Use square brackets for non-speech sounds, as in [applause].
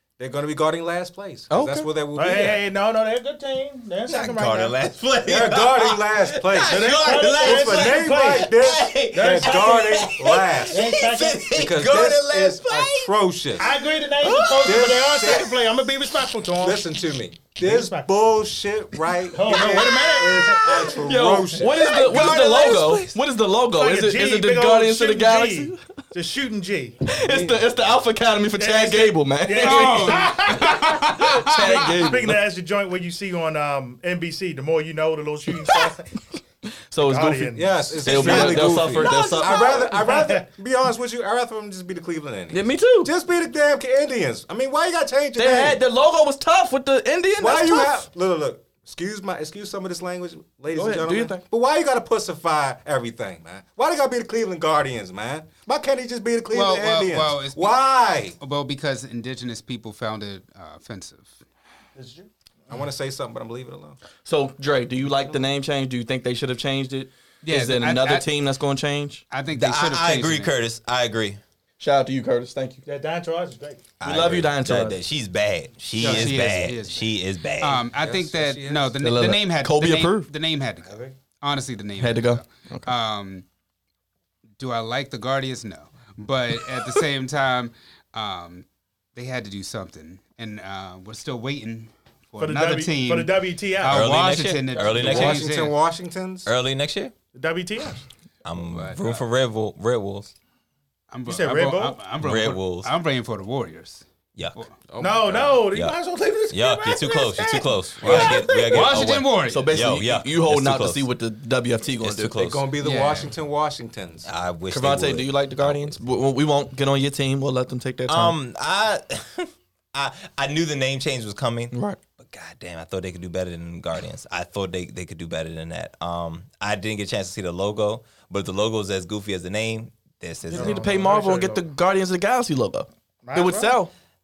They're going to be guarding last place. 'cause That's Okay. where they will be. hey, at. hey, no, no, they're a good team. They're Not in second right now. guarding last place. They're guarding last place. Not They're guarding last That's what But place. they they like this. They're That's- guarding last. They're in second. Because Guarding this last is place. atrocious. I agree that they ain't supposed to, but they are This- second play. I'm gonna be respectful to them. Listen to me. This back. bullshit right Hold on, wait a here is atrocious. what is the what is the Guarding last logo? place. What is the logo? Like Is a it G, is it the big old Guardians of the shooting Galaxy? G. It's a shooting [laughs] G. It's the it's the Alpha Academy for Chad it's the- Gable, man. [laughs] Chad Gable. Speaking of that, that's the joint where you see on um, NBC. The more you know, the little shooting star. [laughs] So it's goofy. Guardian. Yes, it's They'll, be, extremely they'll goofy. suffer. they'll suffer. I'd rather, I'd rather, be honest with you, I'd rather them just be the Cleveland Indians. yeah, me too. Just be the damn Indians. I mean, why you gotta change your they had name? the logo was tough with the Indian. Why That's you tough. have, look, look, look, excuse my, excuse some of this language, ladies Go ahead, and gentlemen. do your thing. But why you gotta pussify everything, man? Why they gotta be the Cleveland Guardians, man? Why can't they just be the Cleveland well, Indians? well, it's- why? Well, because indigenous people found it uh, offensive. I want to say something, but I'm leaving it alone. So Dre, do you like the name change? Do you think they should have changed it? Is Yeah, it I- another I- team that's going to change? I think they should have. I, I agree, Curtis. Curtis. I agree. Shout out to you, Curtis. Thank you. that Don Charles is great. I love agree. you, Diane That- Taylor. that- She's bad. She Yeah, is she is- bad. she is She is bad. Um, I think yes, that yes. no, the, love the it. name had Kobe the name, approved. The name had to go. Honestly, the name Had to go. Um, do I like the Guardians? No, but at the [laughs] same time, um, they had to do something, and uh, we're still waiting for, For the, another w, team. for the WTF. Uh, Early next Washington. year. to- Early to next year. change Washington, it. Washingtons. Early next year, the WTF. I'm rooting for Red, Bull, Red Wolves. I'm, bro- said I'm Red bro- Bull? I'm, I'm bro- Red for- Wolves. I'm praying for the Warriors. Yeah. no, Oh no. You Yeah. might as well leave this Yeah, kid you're too right close. there. You're too close. We gotta get, we gotta get Washington away. Warriors. So basically, Yo, yeah. you, you holding It's too out to close. see what the WFT going It's to too do. They're close. gonna be the Yeah. Washington Washingtons. Ah, I wish. they Cavante, would. do you like the Guardians? We, we won't get on your team. We'll let them take their time. Um, I, [laughs] I, I knew the name change was coming. Right. But goddamn, I thought they could do better than Guardians. I thought they, they could do better than that. Um, I didn't get a chance to see the logo, but if the logo is as goofy as the name, this is. um, you need to pay Marvel and get the Guardians of the Galaxy logo. it would sell.